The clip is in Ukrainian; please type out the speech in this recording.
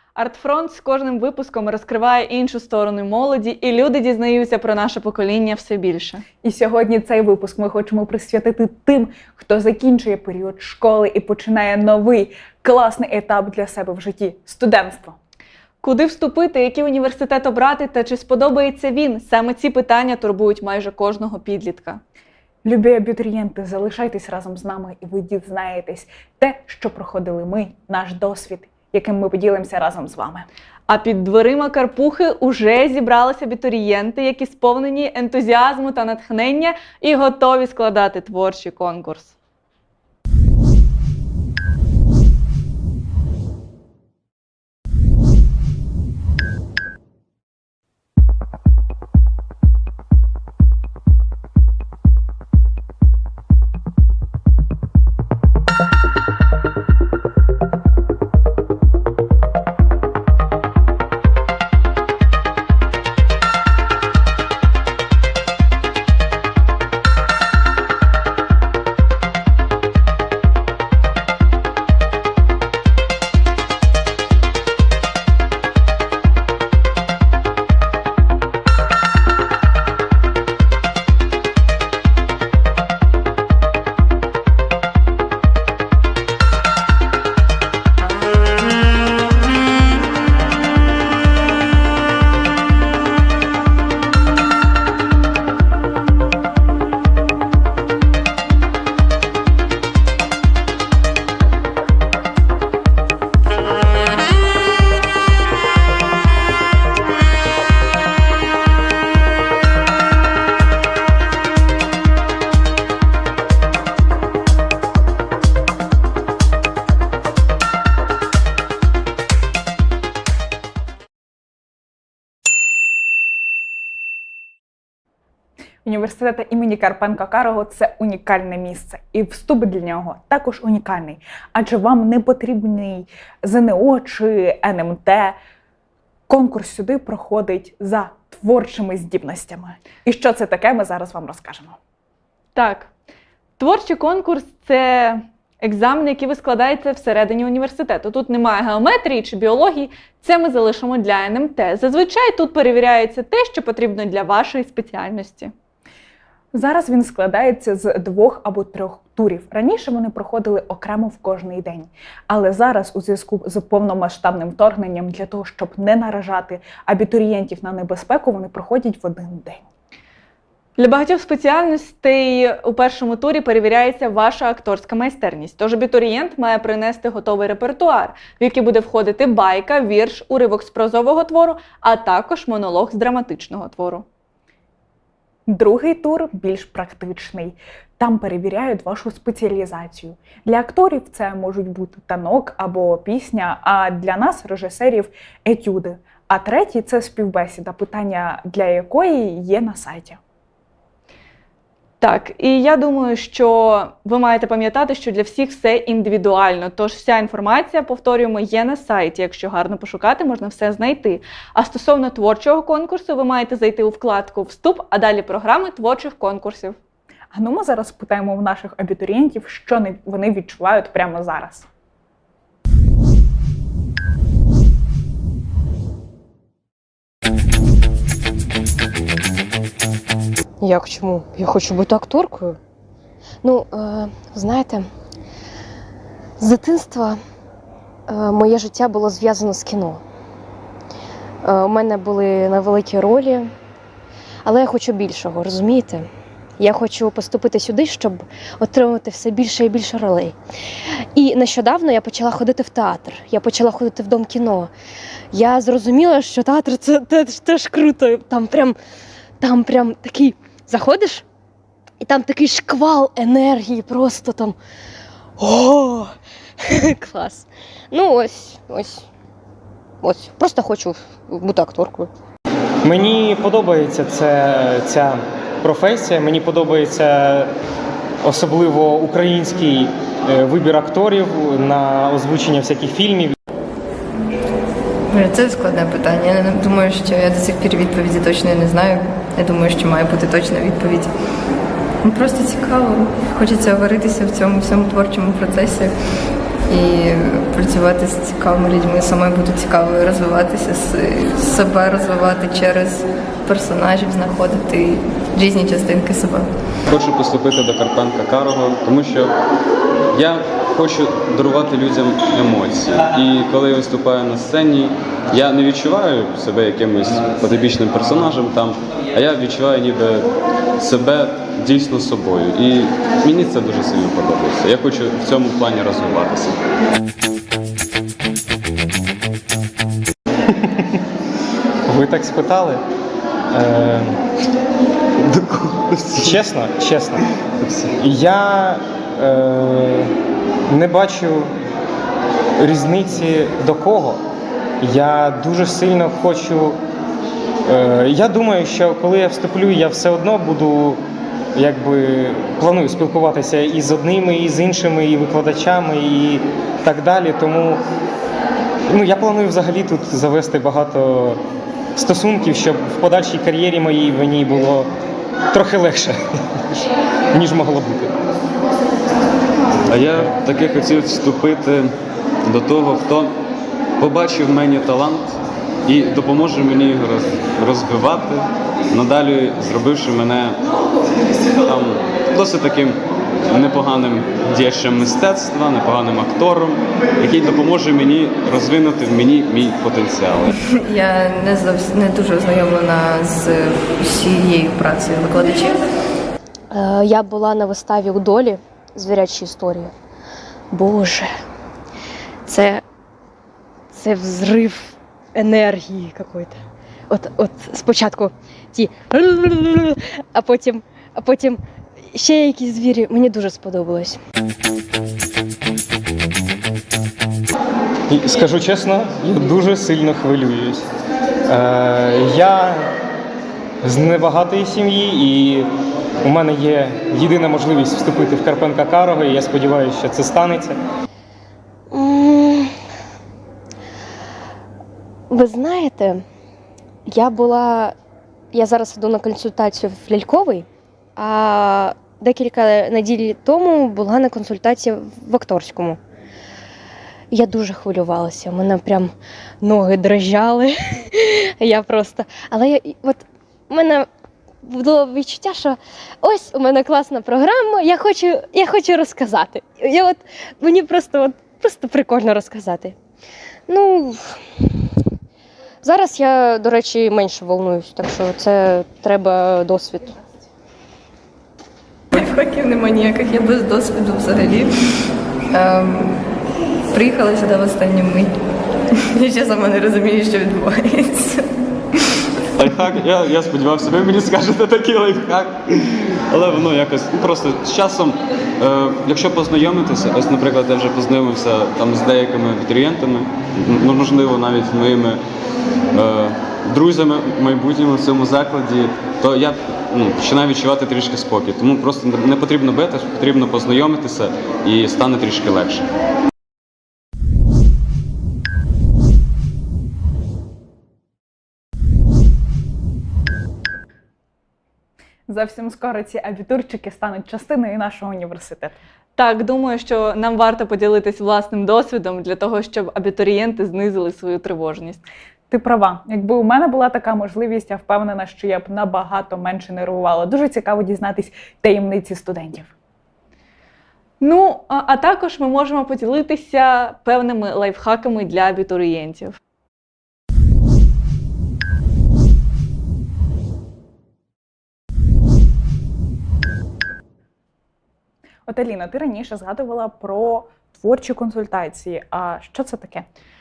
Артфронт з кожним випуском розкриває іншу сторону молоді, і люди дізнаються про наше покоління все більше. І сьогодні цей випуск ми хочемо присвятити тим, хто закінчує період школи і починає новий класний етап для себе в житті студентство. Куди вступити, який університет обрати та чи сподобається він? Саме ці питання турбують майже кожного підлітка. Любі абітурієнти, залишайтесь разом з нами, і ви дізнаєтесь те, що проходили ми, наш досвід, яким ми поділимося разом з вами. А під дверима Карпухи уже зібралися абітурієнти, які сповнені ентузіазму та натхнення і готові складати творчий конкурс. Університет імені Карпенка Карого це унікальне місце, і вступ для нього також унікальний. Адже вам не потрібний ЗНО чи НМТ. Конкурс сюди проходить за творчими здібностями. І що це таке, ми зараз вам розкажемо. Так, творчий конкурс це екзамен, який ви складаєте всередині університету. Тут немає геометрії чи біології, це ми залишимо для НМТ. Зазвичай тут перевіряється те, що потрібно для вашої спеціальності. Зараз він складається з двох або трьох турів. Раніше вони проходили окремо в кожний день. Але зараз, у зв'язку з повномасштабним вторгненням, для того, щоб не наражати абітурієнтів на небезпеку, вони проходять в один день. Для багатьох спеціальностей у першому турі перевіряється ваша акторська майстерність. Тож абітурієнт має принести готовий репертуар, в який буде входити байка, вірш, уривок з прозового твору, а також монолог з драматичного твору. Другий тур більш практичний. Там перевіряють вашу спеціалізацію. Для акторів це можуть бути танок або пісня, а для нас, режисерів, етюди. А третій це співбесіда, питання для якої є на сайті. Так, і я думаю, що ви маєте пам'ятати, що для всіх все індивідуально. Тож вся інформація, повторюємо, є на сайті. Якщо гарно пошукати, можна все знайти. А стосовно творчого конкурсу, ви маєте зайти у вкладку Вступ, а далі програми творчих конкурсів. А ну ми зараз питаємо в наших абітурієнтів, що вони відчувають прямо зараз. Як чому? Я хочу бути акторкою. Ну, е, знаєте, з дитинства е, моє життя було зв'язано з кіно. Е, у мене були невеликі ролі, але я хочу більшого, розумієте? Я хочу поступити сюди, щоб отримувати все більше і більше ролей. І нещодавно я почала ходити в театр, я почала ходити в дом кіно. Я зрозуміла, що театр це теж, круто. Там прям, там прям такий заходиш, і там такий шквал енергії, просто там. О! Клас. Ну, ось, ось. Ось. Просто хочу бути акторкою. Мені подобається це, ця професія. Мені подобається особливо український е, вибір акторів на озвучення всяких фільмів. Це складне питання. Я не думаю, що я до сих пір відповіді точно не знаю. Я думаю, що має бути точна відповідь. Ну, Просто цікаво. Хочеться варитися в цьому всьому творчому процесі і працювати з цікавими людьми, саме бути цікавою, розвиватися, себе розвивати через персонажів, знаходити різні частинки себе. Хочу поступити до Карпенка Карого, тому що я хочу дарувати людям емоції. І коли я виступаю на сцені, я не відчуваю себе якимось потойбічним персонажем там, а я відчуваю ніби себе дійсно собою. І мені це дуже сильно подобається. Я хочу в цьому плані розвиватися. Ви так спитали? Е, чесно, чесно. Я е, не бачу різниці до кого. Я дуже сильно хочу. Е, я думаю, що коли я вступлю, я все одно буду якби планую спілкуватися і з одними, і з іншими, і викладачами, і так далі. Тому ну, я планую взагалі тут завести багато стосунків, щоб в подальшій кар'єрі моїй мені було трохи легше, ніж могло бути. А я таки хотів вступити до того, хто побачив в мені талант і допоможе мені його розвивати, надалі зробивши мене там досить таким непоганим діячем мистецтва, непоганим актором, який допоможе мені розвинути в мені мій потенціал. Я не зовсім не дуже ознайомлена з усією працею викладачів. Е, Я була на виставі у долі звірячі історії. Боже, це, це взрив енергії какой-то. От, от спочатку ті, а потім, а потім ще якісь звірі. Мені дуже сподобалось. Скажу чесно, я дуже сильно хвилююсь. Е, я з небагатої сім'ї, і у мене є єдина можливість вступити в Карпенка Карого, і я сподіваюся, що це станеться. Ви знаєте, я була. Я зараз йду на консультацію в ляльковий, а декілька неділь тому була на консультації в акторському. Я дуже хвилювалася, у мене прям ноги дрожали. Я просто. Але я, от у мене було відчуття, що ось у мене класна програма, я хочу, я хочу розказати. Я от, мені просто, от, просто прикольно розказати. Ну, зараз я, до речі, менше волнуюсь, так що це треба досвід. Лайфхаків нема ніяких, я без досвіду взагалі. Ем, приїхала сюди в останню мить. Я ще сама не розумію, що відбувається. Лайфхак, я, я сподівався, ви мені скажете такий лайфхак. Але воно якось ну, просто з часом, е, якщо познайомитися, ось, наприклад, я вже познайомився там з деякими абітурієнтами, м- можливо, навіть з моїми е, друзями майбутніми в цьому закладі, то я ну, починаю відчувати трішки спокій. Тому просто не- потрібно битись, потрібно познайомитися і стане трішки легше. Зовсім скоро ці абітурчики стануть частиною нашого університету. Так, думаю, що нам варто поділитись власним досвідом для того, щоб абітурієнти знизили свою тривожність. Ти права. Якби у мене була така можливість, я впевнена, що я б набагато менше нервувала. Дуже цікаво дізнатись таємниці студентів. Ну, а, а також ми можемо поділитися певними лайфхаками для абітурієнтів. От Аліна, ти раніше згадувала про творчі консультації. А що це таке?